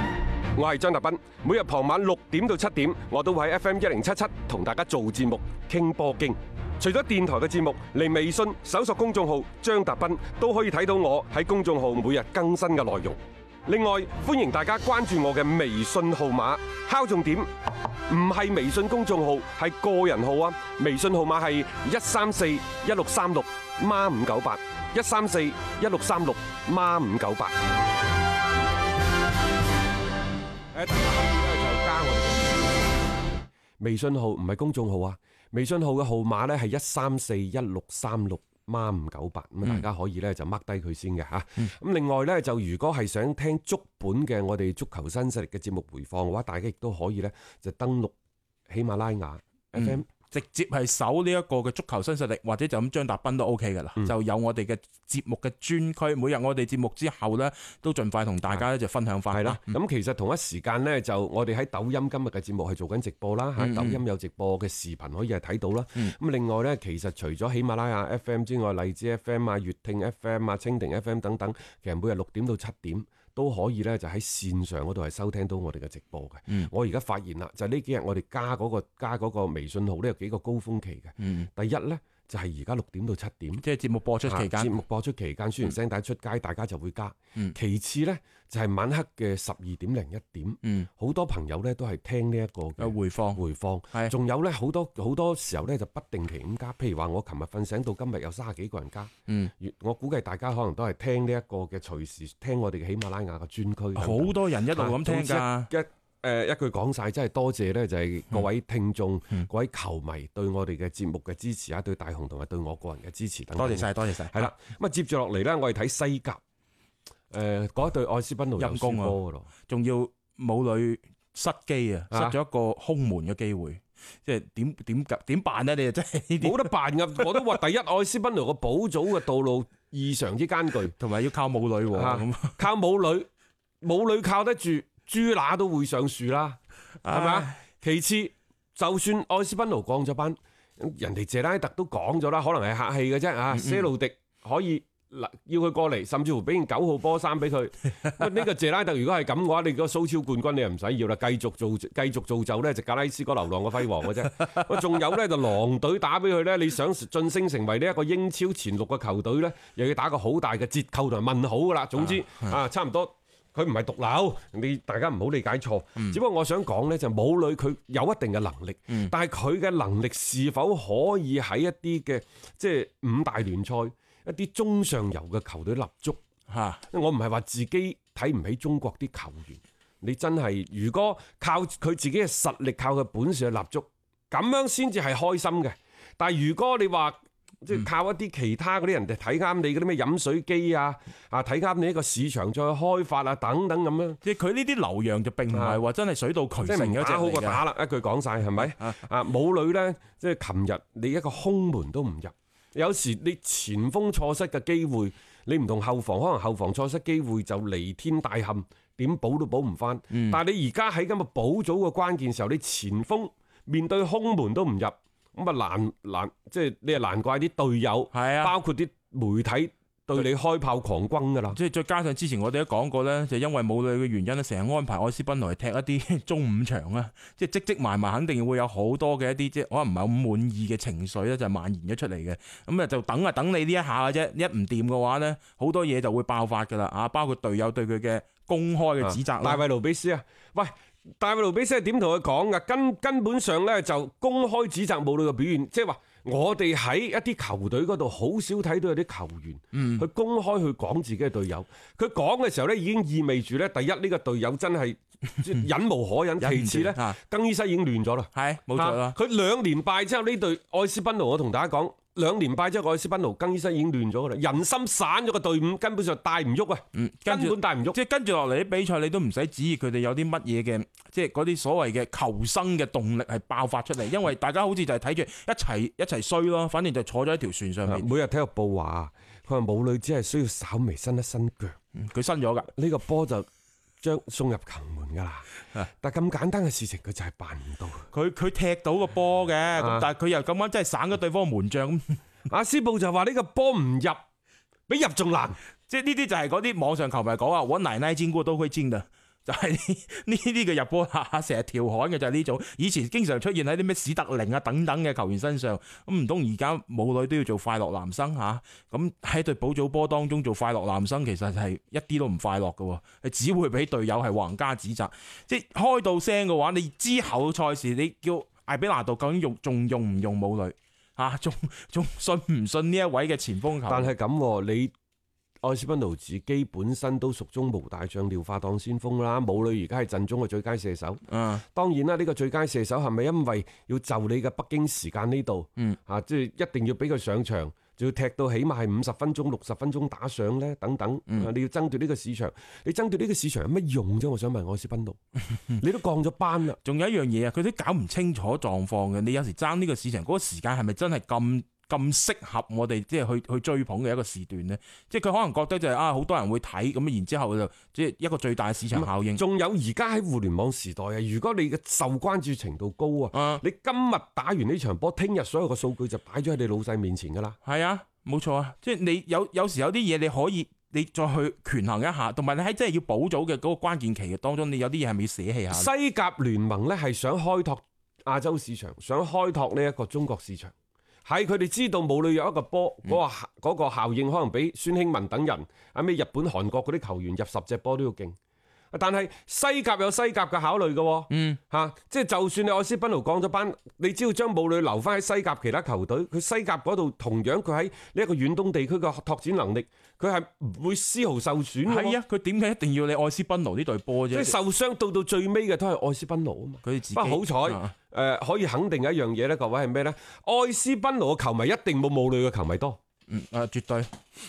我係張達斌，每日傍晚六點到七點，我都會喺 FM 一零七七同大家做節目傾波經。除咗電台嘅節目，嚟微信搜索公眾號張達斌都可以睇到我喺公眾號每日更新嘅內容。另外，歡迎大家關注我嘅微信號碼，敲重點，唔係微信公眾號，係個人號啊！微信號碼係一三四一六三六孖五九八，一三四一六三六孖五九八。誒，大家就加我哋微信號，唔係公眾號啊！微信號嘅號碼咧係一三四一六三六。孖五九八咁啊，大家可以咧就 mark 低佢先嘅嚇。咁另外咧就如果係想聽足本嘅我哋足球新勢力嘅節目回放嘅話，大家亦都可以咧就登錄喜馬拉雅 FM 嗯直接係搜呢一個嘅足球新勢力，或者就咁張達斌都 OK 噶啦，嗯就有我哋嘅節目嘅專區，每日我哋節目之後呢，都盡快同大家咧就分享翻。啊係啊啦，咁其實同一時間呢，就我哋喺抖音今日嘅節目係做緊直播啦，嗯嚇、抖音有直播嘅視頻可以係睇到啦。咁、另外呢，其實除咗喜馬拉雅 FM 之外，荔枝 FM 啊、粵聽 FM 啊、蜻蜓 FM 等等，其實每日六點到七點。都可以呢，就喺線上嗰度係收聽到我哋嘅直播嘅。嗯我而家發現啦，就係呢幾日我哋加嗰、個加嗰個微信號呢，有幾個高峰期嘅。嗯，第一呢，就係而家六點到七點。即係節目播出期啊節間，目播出期間，宣傳聲帶出街，大家就會加。嗯其次呢，就係晚黑嘅十二點零一點，嗯，好多朋友呢都係聽呢一個嘅有啊呃回放，回放。係啊仲有呢，好多好多時候呢就不定期咁加，譬如話我琴日瞓醒到今日有三十幾個人加，嗯，越我估計大家可能都係聽呢一個嘅隨時聽我哋嘅喜馬拉雅嘅專區等等。好多人一路咁聽㗎嗯啊，總之一一誒一句講晒，真係多謝呢，就係各位聽眾、各位球迷對我哋嘅節目嘅支持啊，對大雄同埋對我個人嘅支持等等。多謝晒，多謝晒，係啦，咁啊接住落嚟咧，我哋睇西甲，誒嗰一對愛斯賓奴又陰公輸啊波噶咯，仲要母女失機啊，失啊咗一個空門嘅機會，即係點點點辦咧？你就真係呢啲，冇得辦噶，我都話第一愛斯賓奴個保組嘅道路異常之艱巨，同埋要靠母女喎，啊咁靠母女， 母女靠得住，豬乸都會上樹啦，係咪啊？其次，就算愛斯賓奴降咗班，人哋謝拉特都講咗啦，可能係客氣嘅啫嗯啊，些路迪可以。嗱，要佢過嚟，甚至乎俾件九號波衫俾佢。 喂呢個謝拉特如果係咁嘅話，你個蘇超冠軍你又唔使要啦，繼續造繼續造就咧就格拉斯哥流浪嘅輝煌嘅啫。喂，仲有咧就狼隊打俾佢咧，你想晉升成為呢一個英超前六嘅球隊咧，又要打個好大嘅折扣同埋問號噶啦。總之啊，差唔多。佢唔係毒瘤，你大家唔好理解錯。只不過我想講呢，就母女佢有一定嘅能力，但係佢嘅能力是否可以喺一啲嘅即係五大聯賽一啲中上游嘅球隊立足？嚇我唔係話自己睇唔起中國啲球員，你真係如果靠佢自己嘅實力，靠佢本事去立足，咁樣先至係開心嘅。但係如果你話，即係靠一啲其他嗰啲人哋睇啱你嗰啲咩飲水機啊，啊睇啱你一個市場再開發啊等等咁樣，即係佢呢啲流量就並唔係話啊真係水到渠即成係唔嗰只打好過打啦，一句講晒係咪？啊母女呢，即係琴日你一個空門都唔入，有時你前鋒錯失嘅機會，你唔同後防，可能後防錯失機會就離天大陷，點補都補唔翻。但係你而家喺咁嘅補組嘅關鍵時候，你前鋒面對空門都唔入，咁啊難難即係你係難怪啲隊友，係啊包括啲媒體對你開炮狂轟㗎啦。即係再加上之前我哋都講過咧，就因為母女嘅原因咧，成日安排愛斯賓來踢一啲 中午場啦，即係積積埋埋，肯定會有好多嘅一啲即係可能唔係好滿意嘅情緒咧，就蔓延咗出嚟嘅。咁啊就等啊等你呢一下嘅啫，一唔掂嘅話咧，好多嘢就會爆發㗎啦啊！包括隊友對佢嘅公開嘅指責大啦，衛盧比斯啊，喂，大衛盧比斯係點同佢講噶？根根本上咧就公開指責武磊嘅表現，即係話我哋喺一啲球隊嗰度好少睇到有啲球員，嗯，去公開去講自己嘅隊友。佢講嘅時候咧，已經意味住咧，第一呢、個隊友真 係即係忍無可忍，忍唔住其次咧啊更衣室已經亂咗啦。係冇錯啦啊。佢兩連敗之後，呢隊愛斯賓奴，我同大家講，兩連敗之後，愛斯賓奴更衣室已經亂咗噶啦，人心散咗個隊伍，根本上帶唔喐啊，嗯，根跟住本帶唔喐。即係跟住落嚟啲比賽，你都唔使指意佢哋有啲乜嘢嘅，即係嗰啲所謂嘅求生嘅動力係爆發出嚟，因為大家好似就係睇住一齊一齊衰咯，反正就坐咗喺條船上面，啊每日體育報話，佢話母女只係需要稍微伸一伸腳，嗯佢伸咗㗎，呢、個波就將送入球門㗎啦。但咁簡單嘅事情，佢就係辦唔到。 佢佢踢到個波嘅，咁但係佢又咁啱真係省咗對方嘅門將，咁阿斯布就話呢個波唔入，比入仲難。即係呢啲就係嗰啲網上球迷講啊，我奶奶煎過都會煎啊。 就係呢呢啲嘅入波下成日調侃嘅就係呢種，以前經常出現喺啲咩史特靈啊等等嘅球員身上，咁唔通而家母女都要做快樂男生吓？咁喺對補組波當中做快樂男生，其實係一啲都唔快樂嘅喎，係只會俾隊友係橫加指責，即係開到聲嘅話，你之後賽事你叫艾比拿度究竟用仲用唔用母女啊？仲仲信唔信呢一位嘅前鋒球員？但係咁喎，你愛斯賓奴自己本身都屬中無大將，廖化當先鋒啦。母女而家係陣中嘅最佳射手。嗯當然啦，呢、個最佳射手係咪因為要就你嘅北京時間呢度？嗯，啊，即係一定要俾佢上場，仲要踢到起碼係五十分鐘、六十分鐘打上呢等等。啊你要爭奪呢個市場，你爭奪呢個市場有乜用啫？我想問愛斯賓奴，你都降咗班啦，仲有一樣嘢啊，佢都搞唔清楚狀況嘅。你有時爭呢個市場嗰、個時間係咪真係咁咁適合我哋即係去去追捧嘅一個時段呢？即係佢可能覺得就係、啊，好多人會睇咁，然之後就即係一個最大嘅市場效應。仲有而家喺互聯網時代啊，如果你嘅受關注程度高啊，啊，你今日打完呢場波，聽日所有嘅數據就擺咗喺你老細面前㗎啦。係啊，冇錯啊，即係你有有時有啲嘢你可以。你再去權衡一下，同埋你喺真係要補組嘅嗰個關鍵期嘅當中，你有啲嘢係咪要捨棄下？西甲聯盟呢係想開拓亞洲市場，想開拓呢一個中國市場。喺佢哋知道母女有一個波，嗰、個嗰個效應可能比孫興文等人啊咩日本、韓國嗰啲球員入十隻波都要勁。但係西甲有西甲嘅考慮嘅喎，嗯嚇，即係就算你愛斯賓奴降咗班，你只要將母女留翻喺西甲其他球隊，佢西甲嗰度同樣佢喺呢一個遠東地區嘅拓展能力，佢係唔會絲毫受損嘅喎。係啊，佢點解一定要你愛斯賓奴呢隊波即係啫？受傷到到最尾嘅都係愛斯賓奴啊嘛。佢哋自己不過好彩，誒、啊可以肯定一樣嘢咧，各位係咩咧？愛斯賓奴嘅球迷一定冇母女嘅球迷多。嗯啊，絕對。